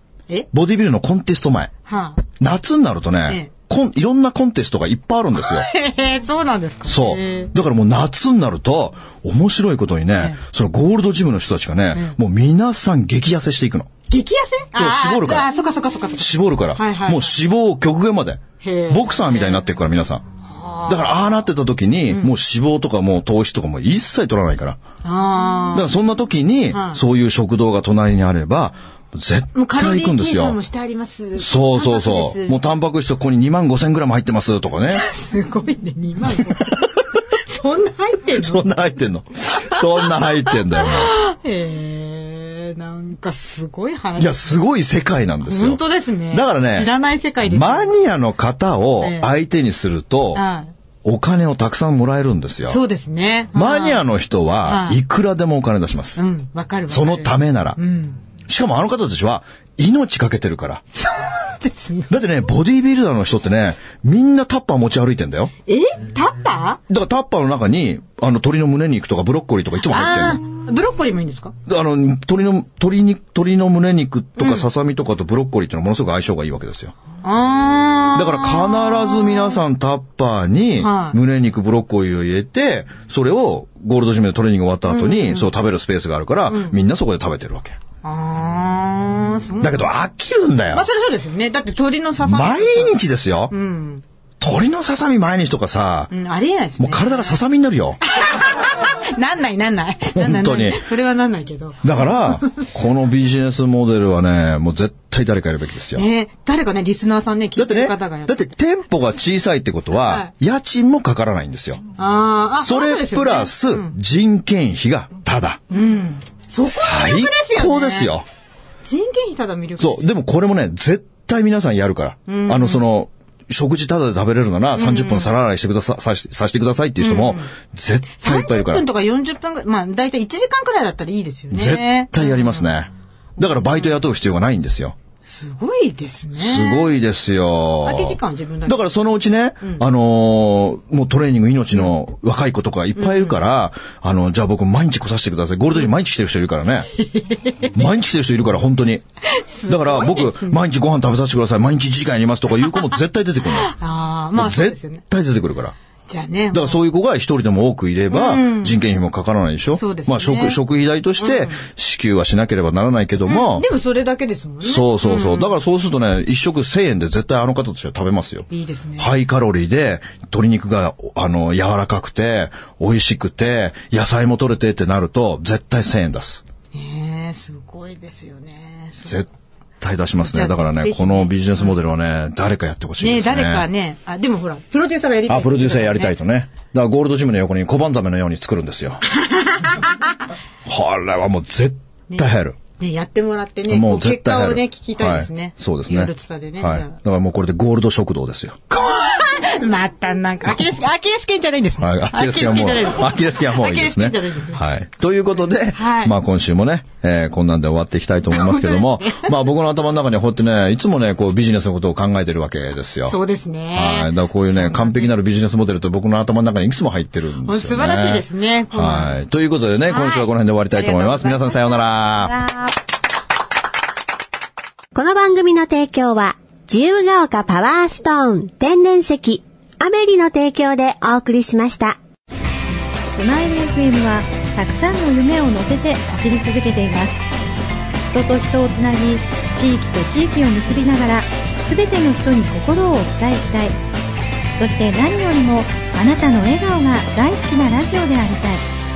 えボディービルのコンテスト前。は夏になるとええね、こんいろんなコンテストがいっぱいあるん ですよ。あ、へへそうなんですかそへうー。だからもう夏になると、面白いことにね、そのゴールドジムの人たちがね、もう皆さん激痩せしていくの。激痩せあー絞るからあー、そっかそっかそっかそっか。絞るから。はいはいはいもう脂肪を極限までへー。ボクサーみたいになっていくから、皆さん。だから、ああなってた時に、もう脂肪とかもう糖質とかも一切取らないから。だあからそんな時に、はいそういう食堂が隣にあれば、絶あ。もうカロ対リ行くんーで計す算もよ。してあります。そうそうそう。もうタンパ タンパク質ここに2万5千グラム入ってますとかね。 ク質すごいね、2万5。そんな入ってんのそんな入ってんの。そんな入ってんだよ、も えー、なんかすごい話。う。いや、すごい世界なんですよ。本当ですね。だからね知らない世界です。マニアの方をええ相手にすると、はいお金をたくさんもらえるんですよ。そうですね。マニアの。の人はああいくらでもお金出しますう。ん、わかるわかる。そのためならう。ん。しかもあの方たちは命かけてるから。ですね。だってね、ボディービルダーの人ってね、みんなタッパー持ち歩いてんだよ。 えタッパだからタッパーの中に、あの、鶏の胸肉とかブロッコリーとかいつーも入ってるあーブロッコリーもいいんですかあの、鶏の、鶏肉、鶏の胸肉とかささみとかとブロッコリーってのはものすごく相性がいいわけですよ。あだー。から必ず皆さんタッパーにはい胸肉、ブロッコリーを入れて、それをゴールドジムでトレーニング終わった後に、そう食べるスペースがあるから、みんなそこで食べてるわけ。あー、そう。だけど飽きるんだまあ、よ。それそうですよね。だって鳥のささみ。毎日ですよ。うん。鶏のささみ毎日とかさう、ん、ありえないですもねう。体がささみになるよ。なんないなんない。なんな本い当になんないそれはなんないけど。だから、このビジネスモデルはね、もう絶対誰かやるべきですよ。えー、誰かね、リスナーさんね、聞だいっててね、る方がやだって店舗が小さいってことはは、家賃もかからないんですよ。あーあ、そそうれですよプねラスうん人件費がただ。うん。そこは魅最力ですよね。高です。よ。人件費ただ魅力そう。でもこれもね、絶対皆さんやるから。あの、その、食事ただで食べれるなら30分皿洗いしてくださ、さしさしてくださいっていう人も、絶対いっぱいい30るから分。とか40分ぐらい、まあ、だいたい1時間くらいだったらいいですよね。絶対やりますね。だからバイト雇う必要がないんですよ。すごいですね。すい。ごいですよ。空き時間は自分だけだからそのうちね、あのーもうトレーニング命の若い子とかいっぱいいるから、あの、じゃあ僕毎日来させてください。ゴールドジム毎日来てる人いるから ね。毎日来てる人いるから、本当に。だから僕、毎日ご飯食べさせてください。毎日1時間やりますとかいう子も絶対出てくるの。ああ、まあそうですよ絶ね。対出てくるから。じゃあね。だからそういう子が一人でも多くいれば、人件費もかからないでしょ。そうですねまあ食、食費代として支給はしなければならないけども、でもそれだけですもんね。そうそうそう。だからそうするとね、一食1000円で絶対あの方たちは食べますよ。いいですね。ハイカロリーで、鶏肉が、あの、柔らかくて、美味しくて、野菜も取れてってなると、絶対1000円出す。ねえ、すごいですよね。絶対出しますじゃね。あだからぜね、ひこのビジネスモデルはね、誰かやってほしいねでえ、すね。誰かね、あ、でもほら、プロデューサーがやりたい。あ、プロデューサーやりたい。とね。だからゴールドジムの横に小判ザメのように作るんです よ。これはもう絶対入る。ね、やってもらってね、もうこう絶結対果入をる。ね、聞きたいですはね。そうですね。いろいろ伝えてね。はい。じだゃからもうこれでゴールド食堂ですよ。あまたなんか、アキレス、アキレス腱じゃないんですね。はい、アキレス腱はもアキレス腱じゃなう、アキレス腱はもういですいいですねアキレス腱じゃないです。ねはい。ということで、はいまあ今週もね、えーこんなんで終わっていきたいと思いますけど も、まあ僕の頭の中にはこうやってね、いつもね、こうビジネスのことを考えてるわけですよ。そうですはい。だね。からこういうね、完璧なるビジネスモデルと僕の頭の中にいくつも入ってるんですよ、ね。素晴らしいですねこんなのはい。ということでね、今週はこの辺で終わりたいと思います。はいありがとうございま皆さんすさようなら。この番組の提供は、自由が丘パワーストーン天然石、アメリの提供でお送りしました。スマイル FM はたくさんの夢を乗せて走り続けています人と人をつなぎ地域と地域を結びながら全ての人に心をお伝えしたいそして何よりもあなたの笑顔が大好きなラジオであり